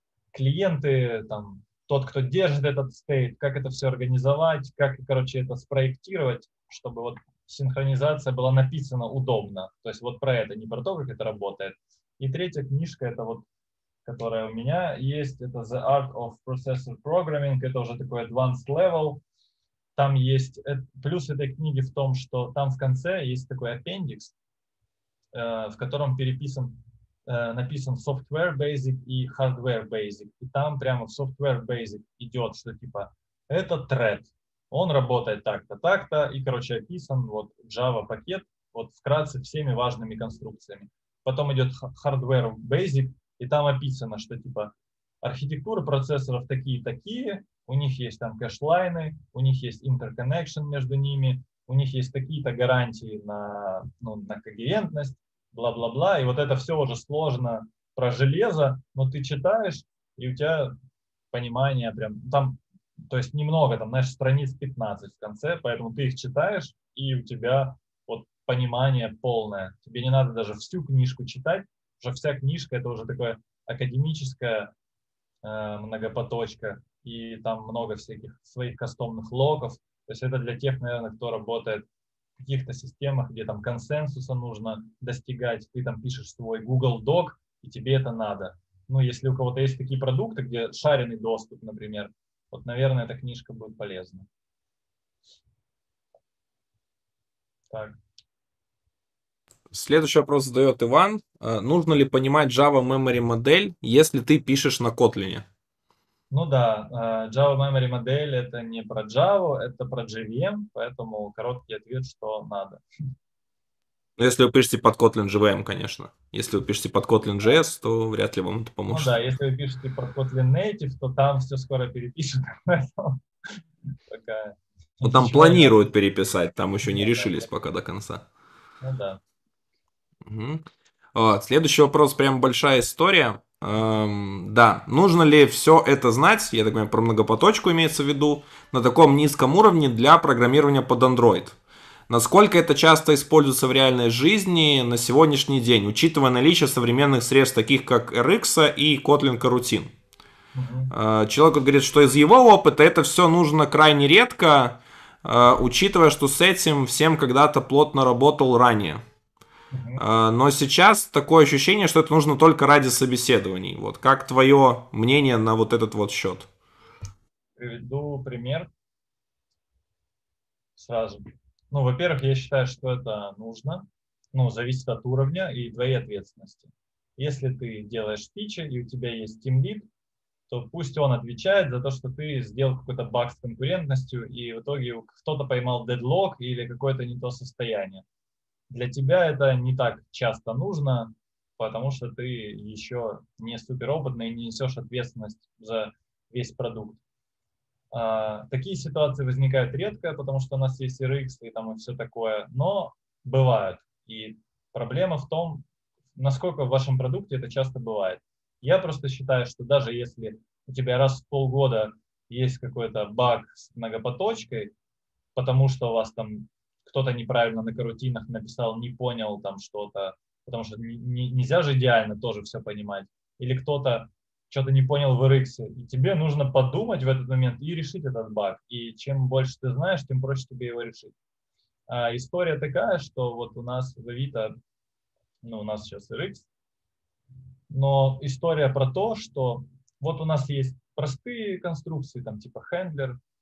клиенты, там тот, кто держит этот стейт, как это все организовать, как, короче, это спроектировать, чтобы вот синхронизация была написана удобно. То есть вот про это, не про то, как это работает. И третья книжка – это вот которая у меня есть, это The Art of Processor Programming, это уже такой advanced level. Там есть, плюс этой книги в том, что там в конце есть такой аппендикс, в котором переписан Э, написан Software Basic и Hardware Basic. И там прямо в Software Basic идет, что типа это thread, он работает так-то, так-то, и, короче, описан вот Java пакет, вот вкратце всеми важными конструкциями. Потом идет Hardware Basic, и там описано, что типа архитектуры процессоров такие-такие, у них есть там кэшлайны, у них есть interconnection между ними, у них есть какие-то гарантии на, ну, на когерентность, бла-бла-бла, и вот это все уже сложно про железо, но ты читаешь, и у тебя понимание прям, там, то есть немного, там, знаешь, страниц 15 в конце, поэтому ты их читаешь, и у тебя вот понимание полное. Тебе не надо даже всю книжку читать, уже вся книжка это уже такое академическая э, многопоточка, и там много всяких своих кастомных локов. То есть это для тех, наверное, кто работает каких-то системах, где там консенсуса нужно достигать, ты там пишешь свой Google Doc, и тебе это надо. Ну, если у кого-то есть такие продукты, где шаренный доступ, например, вот, наверное, эта книжка будет полезна. Так. Следующий вопрос задает Иван. Э, нужно ли понимать Java Memory модель, если ты пишешь на Kotlin? Ну да, э, Java Memory модель это не про Java, это про JVM, поэтому короткий ответ, что надо. Ну, если вы пишете под Kotlin JVM, конечно. Если вы пишете под Kotlin JS, то вряд ли вам это поможет. Ну да, если вы пишете под Kotlin Native, то там все скоро перепишут. Ну там планируют переписать, там еще не решились пока до конца. Ну да. Угу. Следующий вопрос, прям большая история. Эм, да, нужно ли все это знать, я так понимаю, про многопоточку имеется в виду, на таком низком уровне для программирования под Android? Насколько это часто используется в реальной жизни на сегодняшний день, учитывая наличие современных средств, таких как RX и Kotlin Coroutine? Uh-huh. Человек говорит, что из его опыта это все нужно крайне редко, э, учитывая, что с этим всем когда-то плотно работал ранее. А, но сейчас такое ощущение, что это нужно только ради собеседований. Вот как твое мнение на вот этот вот счет? Приведу пример сразу. Ну, во-первых, я считаю, что это нужно. Ну, зависит от уровня и твоей ответственности. Если ты делаешь фичи и у тебя есть Team Lead, то пусть он отвечает за то, что ты сделал какой-то баг с конкурентностью, и в итоге кто-то поймал дедлог или какое-то не то состояние. Для тебя это не так часто нужно, потому что ты еще не суперопытный и не несешь ответственность за весь продукт. А, такие ситуации возникают редко, потому что у нас есть RX и там и все такое, но бывают. И проблема в том, насколько в вашем продукте это часто бывает. Я просто считаю, что даже если у тебя раз в полгода есть какой-то баг с многопоточкой, потому что у вас там кто-то неправильно на карутинах написал, не понял там что-то, потому что не, не, нельзя же идеально тоже все понимать. Или кто-то что-то не понял в RX, и тебе нужно подумать в этот момент и решить этот баг. И чем больше ты знаешь, тем проще тебе его решить. А история такая, что вот у нас в Авито, ну, у нас сейчас RX, но история про то, что вот у нас есть простые конструкции, там типа хендлер,